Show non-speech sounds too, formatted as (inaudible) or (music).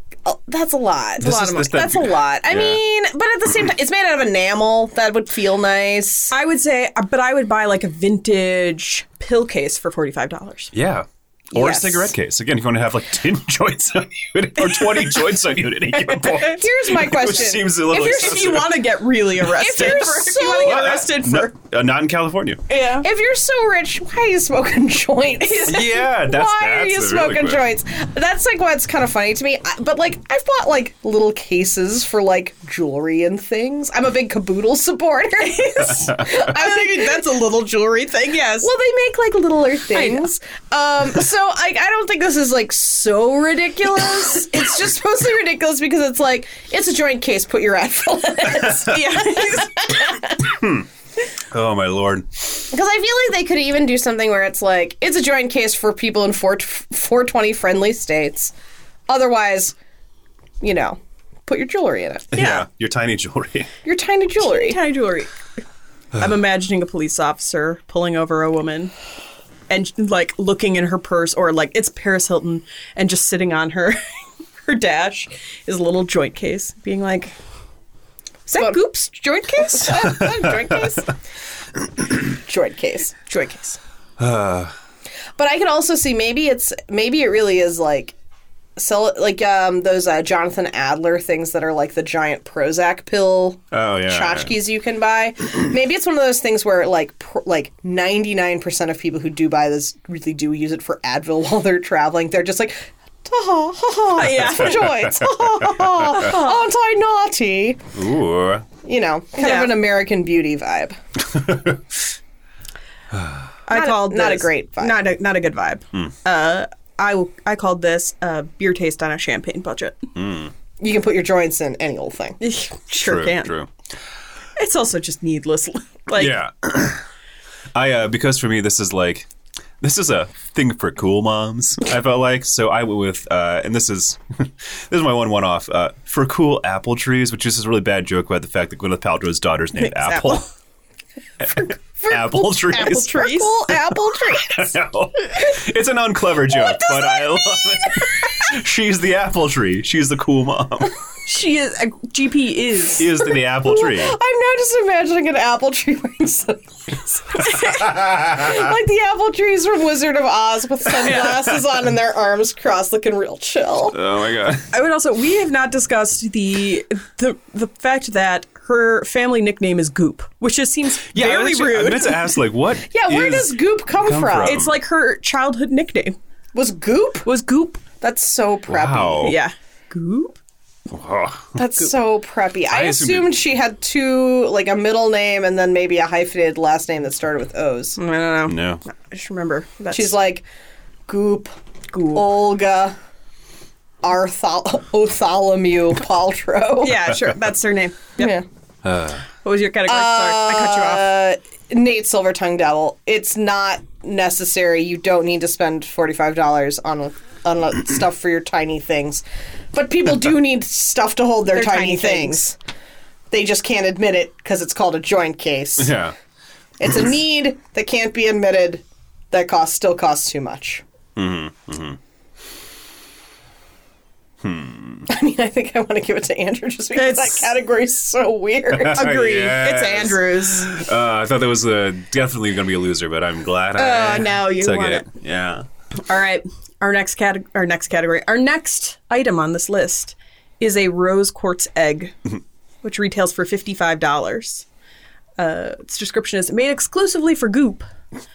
Oh, that's a lot. That's a This lot is- of this- money. That's a lot. I yeah. mean, but at the same time, it's made out of enamel. That would feel nice. I would say. uh, But I would buy like a vintage pill case for forty five dollars. Yeah. Or Yes. a cigarette case. Again, you're going to have like 10 (laughs) joints on you at- (laughs) or 20 joints on you at any given point. Here's (laughs) my Which question. seems a little if you're, excessive. If you want to get really arrested, you're for- if so- you want to Well, get that- arrested for no- uh, not (laughs) in California. yeah, if you're so rich, why are you smoking (laughs) joints? Yeah, that's why that's are you a really smoking good- joints? That's like what's kind of funny to me. I- But like, I've bought like little cases for like jewelry and things. I'm a big caboodle supporter. (laughs) (laughs) I'm like, that's a little jewelry thing. Yes. Well, they make like littler things. Um, so I, I don't think this is like so (laughs) ridiculous. it's just mostly ridiculous because it's like it's a joint case. Put your Advil in (laughs) it. yeah. Oh, my lord. (laughs) Because I feel like they could even do something where it's like it's a joint case for people in 4, 420 friendly states. Otherwise, you know, put your jewelry in it. Yeah. Your tiny jewelry. (laughs) Your tiny jewelry. Tie jewelry. I'm imagining a police officer pulling over a woman and like looking in her purse or like it's Paris Hilton and just sitting on her (laughs) her dash is a little joint case being like Is that Goop's joint case? Uh, is that a (laughs) joint case. (laughs) joint case. joint case. But I can also see maybe it's maybe it really is like so like um those uh, Jonathan Adler things that are like the giant Prozac pill Oh, yeah. tchotchkes you can buy. maybe it's one of those things where like pr- like 99% of people who do buy this really do use it for Advil (laughs) while they're traveling. They're just like ha ha (laughs) ha Yeah. it's for (laughs) joints. Ha, ha, ha, ha. Aren't I naughty? Ooh. You know, kind Yeah. of an American beauty vibe. I Not a- called not a this- great vibe. Not a, not a good vibe. Hmm. Uh, I I called this uh, beer taste on a champagne budget. Hmm. You can put your joints in any old thing. (laughs) sure true. can. True. It's also just needless. (laughs) like Yeah. I uh because for me this is like this is a thing for cool moms. I felt like so I went with uh and this is (laughs) this is my one one off uh for cool apple trees, which is a really bad joke about the fact that Gwyneth Paltrow's daughter's named It's Apple. Apple. (laughs) apple trees. apple tree. Trees? (laughs) Purple apple trees. (laughs) No. It's an unclever joke, but I love it. (laughs) She's the apple tree. She's the cool mom. she is. Uh, GP is. Is the, the apple tree. I'm now just imagining an apple tree (laughs) wearing sunglasses. (laughs) like the apple trees from Wizard of Oz with sunglasses on and their arms crossed looking real chill. Oh my god. I would also we have not discussed the the the fact that her family nickname is Goop, which just seems Yeah, I very was- I rude. meant to ask like what Yeah, where is- does goop come, come from? from? It's like her childhood nickname Was goop? was Goop. That's so preppy. Wow. Yeah, Goop. Oh. That's so preppy. I, I assumed assumed, it- she had two, like a middle name and then maybe a hyphenated last name that started with O's. I don't know. No. I just remember that's She's like goop, Goop. Olga, Arthol- Otholomew Paltrow. yeah, sure. That's her name. Yep. Yeah. What was your category? Sorry, I cut you off. Uh, Nate Silver Tongue Devil. It's not necessary. You don't need to spend forty five dollars on on uh, (clears throat) stuff for your tiny things, but people do need stuff to hold their, Their tiny, tiny things. They just can't admit it because it's called a joint case. (laughs) Yeah. it's a need that can't be admitted. That cost still costs too much. Mm-hmm. (laughs) I mean, I think I want to give it to Andrew just because It's- that category's so weird. Agree. Yes. It's Andrews. Uh, I thought that was uh, definitely going to be a loser, but I'm glad I Oh, now you took want it. Yeah. All right. Our next category. Our next category. Our next item on this list is a rose quartz egg, Mm-hmm. which retails for fifty-five dollars. Uh, its description is made exclusively for goop.